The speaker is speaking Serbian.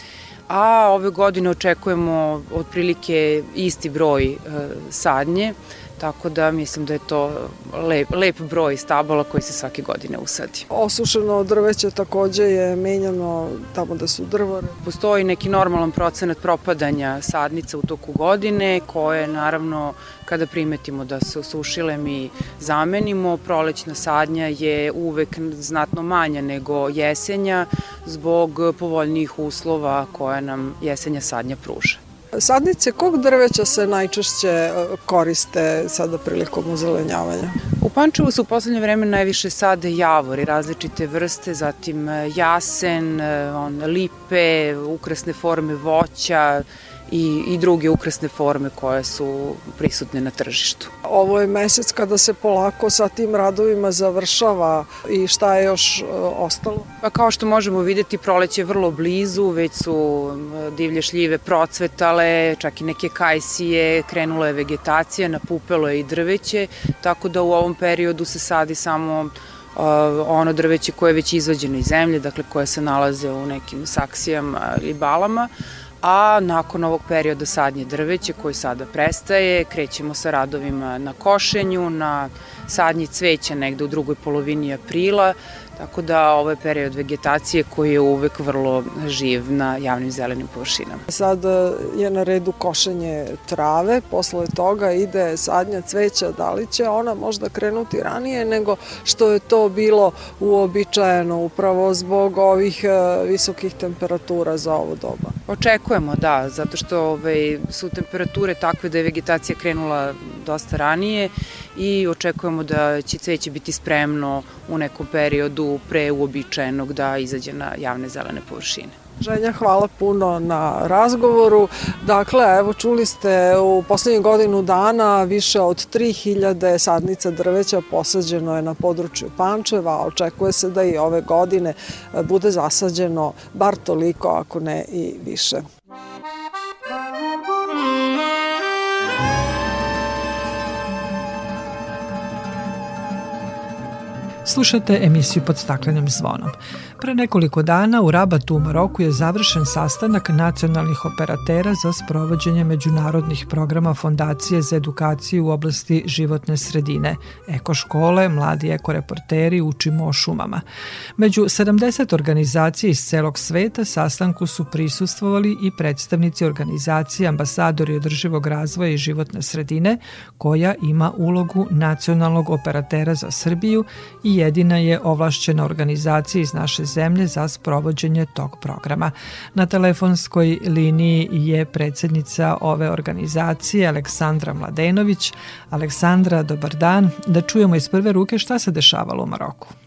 a ove godine očekujemo otprilike isti broj e, sadnje, tako da mislim da je to lep, lep broj stabala koji se svake godine usadi. Osušeno drveće takođe je menjano tamo da su drvore. Postoji neki normalan procenat propadanja sadnica u toku godine koje naravno kada primetimo da se osušile mi zamenimo. Prolećna sadnja je uvek znatno manja nego jesenja zbog povoljnijih uslova koje nam jesenja sadnja pruža. Sadnice kog drveća se najčešće e, koriste sada prilikom uzelenjavanja? U Pančevu su u poslednje vreme najviše sade javori, različite vrste, zatim e, jasen, e, on, lipe, ukrasne forme voća, i, i druge ukrasne forme koje su prisutne na tržištu. Ovo je mesec kada se polako sa tim radovima završava i šta je još e, ostalo? Pa kao što možemo videti, proleće je vrlo blizu, već su divlje šljive procvetale, čak i neke kajsije, krenula je vegetacija, napupelo je i drveće, tako da u ovom periodu se sadi samo uh, ono drveće koje je već izvađeno iz zemlje, dakle koje se nalaze u nekim saksijama ili balama, a nakon ovog perioda sadnje drveća koji sada prestaje, krećemo sa radovima na košenju, na sadnji cveća negde u drugoj polovini aprila, Tako da ovo je period vegetacije koji je uvek vrlo živ na javnim zelenim površinama. Sad je na redu košenje trave, posle toga ide sadnja cveća, da li će ona možda krenuti ranije nego što je to bilo uobičajeno upravo zbog ovih e, visokih temperatura za ovo doba. Očekujemo, da, zato što ovaj, su temperature takve da je vegetacija krenula dosta ranije i očekujemo da će cveće biti spremno u nekom periodu pre uobičajenog da izađe na javne zelene površine. Ženja, hvala puno na razgovoru. Dakle, evo čuli ste u poslednjih godinu dana više od 3000 sadnica drveća posađeno je na području Pančeva. Očekuje se da i ove godine bude zasađeno bar toliko, ako ne i više. Slušate emisiju pod staklenim zvonom. Pre nekoliko dana u Rabatu u Maroku je završen sastanak nacionalnih operatera za sprovođenje međunarodnih programa Fondacije za edukaciju u oblasti životne sredine, ekoškole, mladi ekoreporteri, učimo o šumama. Među 70 organizacija iz celog sveta sastanku su prisustvovali i predstavnici organizacije ambasadori održivog razvoja i životne sredine, koja ima ulogu nacionalnog operatera za Srbiju i jedina je ovlašćena organizacija iz naše zemlje za sprovođenje tog programa. Na telefonskoj liniji je predsednica ove organizacije Aleksandra Mladenović. Aleksandra, dobar dan. Da čujemo iz prve ruke šta se dešavalo u Maroku.